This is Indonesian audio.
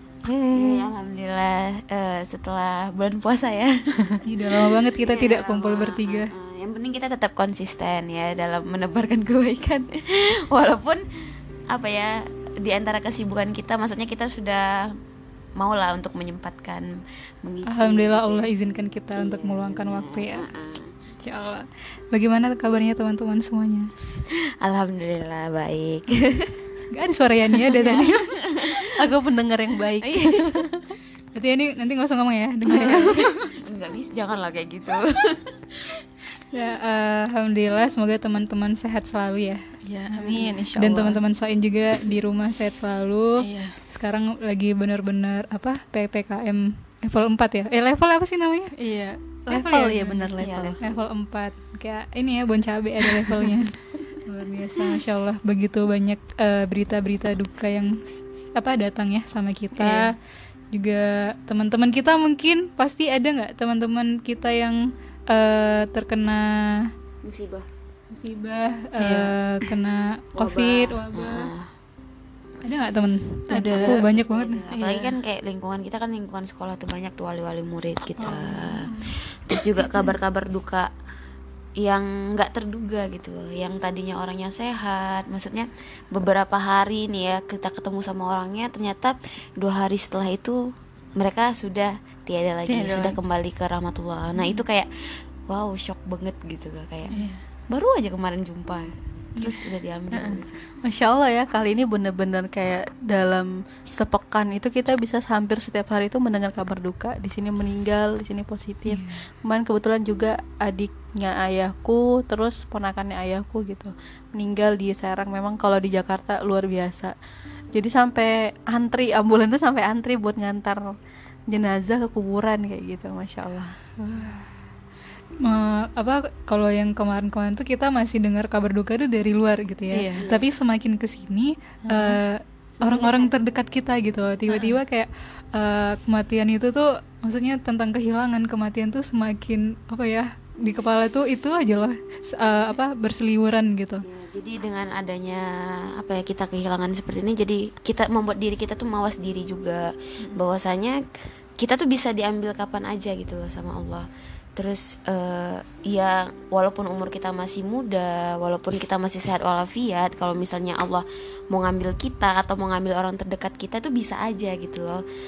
Hey, alhamdulillah uh, setelah bulan puasa ya. Udah lama banget kita yeah, tidak kumpul bertiga. Uh, yang penting kita tetap konsisten ya dalam menebarkan kebaikan. Walaupun apa ya di antara kesibukan kita, maksudnya kita sudah mau lah untuk menyempatkan mengisi. Alhamdulillah Allah izinkan kita yeah. untuk meluangkan waktu ya. Insya Allah. Bagaimana kabarnya teman-teman semuanya? Alhamdulillah baik. Gak ada suara Yani ada tadi. Aku pendengar yang baik. Berarti ini nanti nggak usah ngomong ya, dengar ya. Enggak bisa, janganlah kayak gitu. ya, uh, alhamdulillah semoga teman-teman sehat selalu ya. Ya, amin insya Dan teman-teman Soin juga di rumah sehat selalu. Iya. Sekarang lagi benar-benar apa? PPKM level 4 ya. Eh level apa sih namanya? Iya. Level, level ya, ya benar level. Iya, level. level 4. Kayak ini ya bon cabe ada levelnya. luar biasa masya allah begitu banyak uh, berita-berita duka yang apa datang ya sama kita yeah. juga teman-teman kita mungkin pasti ada nggak teman-teman kita yang uh, terkena musibah musibah yeah. Iya. uh, kena covid wabah uh. Ada nggak temen ada aku banyak banget ada. apalagi yeah. kan kayak lingkungan kita kan lingkungan sekolah tuh banyak tuh wali-wali murid kita oh. terus juga kabar-kabar duka yang nggak terduga gitu loh yang tadinya orangnya sehat maksudnya beberapa hari nih ya kita ketemu sama orangnya ternyata dua hari setelah itu mereka sudah tiada lagi tiada. sudah kembali ke rahmatullah nah hmm. itu kayak wow shock banget gitu kayak yeah. baru aja kemarin jumpa terus udah diambil nah, masya allah ya kali ini bener-bener kayak dalam sepekan itu kita bisa hampir setiap hari itu mendengar kabar duka di sini meninggal di sini positif. Hmm. kemarin kebetulan juga adiknya ayahku terus ponakannya ayahku gitu meninggal di Serang. Memang kalau di Jakarta luar biasa. Jadi sampai antri ambulan tuh sampai antri buat ngantar jenazah ke kuburan kayak gitu masya allah uh, apa kalau yang kemarin-kemarin tuh kita masih dengar kabar duka itu dari luar gitu ya. Iya. Tapi semakin ke sini uh, orang-orang terdekat kita gitu tiba-tiba kayak uh, kematian itu tuh maksudnya tentang kehilangan kematian tuh semakin apa ya di kepala tuh itu aja loh. Uh, apa berseliweran gitu. Ya, jadi dengan adanya apa ya kita kehilangan seperti ini jadi kita membuat diri kita tuh mawas diri juga. Bahwasanya kita tuh bisa diambil kapan aja gitu loh sama Allah terus uh, ya walaupun umur kita masih muda walaupun kita masih sehat walafiat kalau misalnya Allah mau ngambil kita atau mau ngambil orang terdekat kita tuh bisa aja gitu loh.